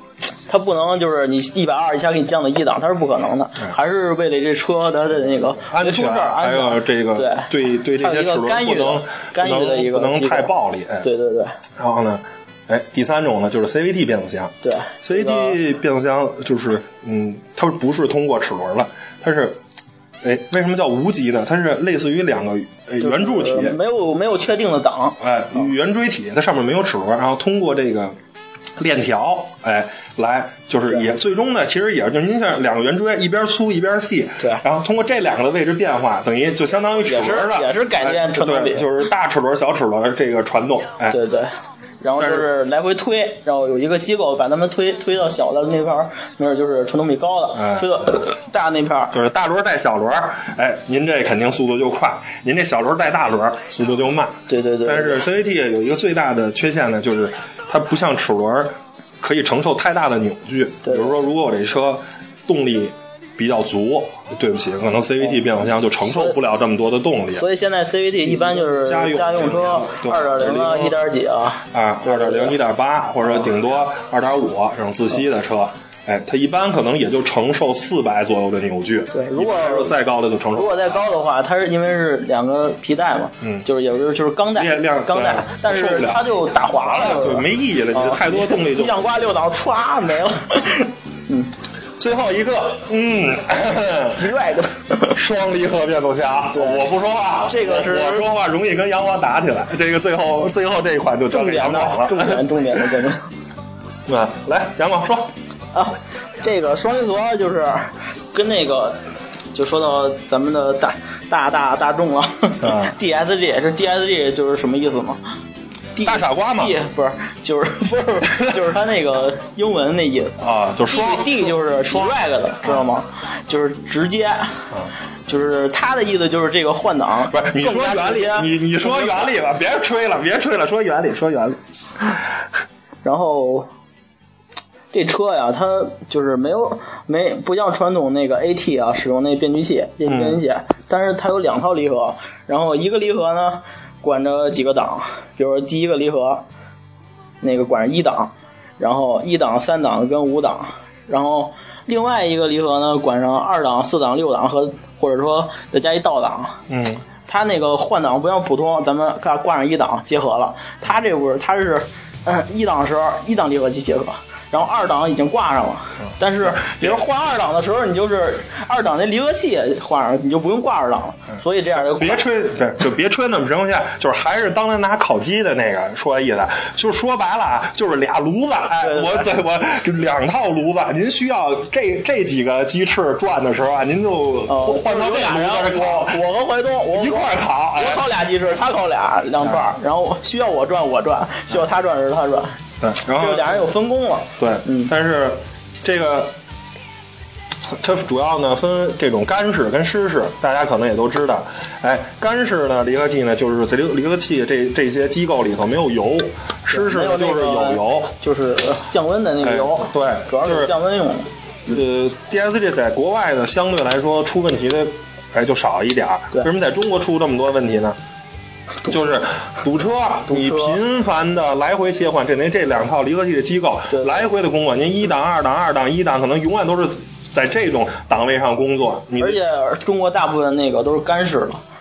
它不能就是你一百二一下给你降到一档，它是不可能的，还是为了这车它的那个嗯安别全，出事儿安还全有这个对对对这还有些一齿个轮干不预的能干不预的能一个不能机太制暴力。哎对对对然后呢，哎，第三种呢就是 CVT 变速箱。对 CVT 变速箱就是，嗯，它不是通过齿轮了，它是，哎，为什么叫无级呢？它是类似于两个哎就是啊圆柱体，呃没有没有确定的档，哎，圆锥体，它上面没有齿轮，然后通过这个链条，哎，来就是啊也最终呢，其实也就是您像两个圆锥，一边粗一边细，对然后通过这两个的位置变化，等于就相当于齿轮了，也是也是改变哎传动对，比就是大齿轮、小齿轮这个传动，哎，对对。然后就但是来回推，然后有一个机构把它们推推到小的那块儿，没准就是传动比高的，哎推到大那片儿，就是大轮带小轮，哎，您这肯定速度就快，您这小轮带大轮速度就慢。对对对。但是 CVT 有一个最大的缺陷呢，就是它不像齿轮可以承受太大的扭矩。比对如说，如果我这车动力比较足，对不起，可能 CVT 变速箱就承受不了这么多的动力。所以现在 CVT 一般就是家用家用车对二点零啊、一点几啊，啊，二点零、一点八，或者顶多二点五这种自吸的车，哎，它一般可能也就承受四百左右的扭矩。对如果一般来说再高的就承受如果再高的话，它是因为是两个皮带嘛，嗯就是也就是就是钢带链链，钢带对，但受不是了它就打滑了，就没意义了，你啊这太多动力就一想刮六档，歘没了， 最后一个，嗯， 几拽个，双离合变速箱，我不说话，这个是我说话容易跟杨光打起来。这个最后最后这一款就交重给点杨的广了，重点重点的观众。啊， 来，杨广说，啊，这个双离合就是跟那个，就说到咱们的大大大大众了、啊 d s g 这 DSG 就是什么意思吗？D- 大傻瓜嘛 D 不是，就是 不是，不是就是他那个英文那意 思。啊，就双 D D 就是 drag 的，知道吗？就是直接，就是他的意思就是这个换挡啊不是你说更加原直理啊接，你你说原理吧，别吹了，别吹了，说原理，说原理，然后这车呀，它就是没有没不像传统那个 AT 啊，使用那变矩器变变矩器，但是它有两套离合，然后一个离合呢管着几个档，比如说第一个离合那个管着一档，然后一档、三档跟五档，然后另外一个离合呢管上二档、四档、六档和或者说再加一倒档，嗯，它那个换挡不像普通，咱们挂挂上一档结合了，它这不是，它是， 嗯，一档时候一档离合器结合，然后二档已经挂上了，但是嗯比如换二档的时候，你就是二档那离合器也换上，你就不用挂二档了，所以这样就快嗯 别吹，对，就别吹那么神乎线，就是还是当年拿烤鸡的那个说意思，就说白了啊，就是俩炉子，哎，对对我对我就两套炉子，您需要这这几个鸡翅转的时候啊，您就呃换换到就是这有俩人炉子我烤，我和怀东，我一块儿烤，哎嗯我烤俩鸡翅，他烤俩两半儿，然后需要我转我转，需要他转是他转，对，然这后个俩人有分工了，对，嗯但是这个它主要呢分这种干式跟湿式，大家可能也都知道。哎，干式呢离合器呢就是在离离合器这这些机构里头没有油，湿式没呢有那就是个有油。就是呃降温的那个油哎，对主要就是是降温用的。呃，DSG 在国外呢相对来说出问题的哎就少一点儿，对为什么在中国出这么多问题呢？就是堵车，车你频繁的来回切换，这您这两套离合器的机构对对来回的工作，您一档、二档、二档、一档，可能永远都是在这种档位上工作。你而且中国大部分那个都是干式的，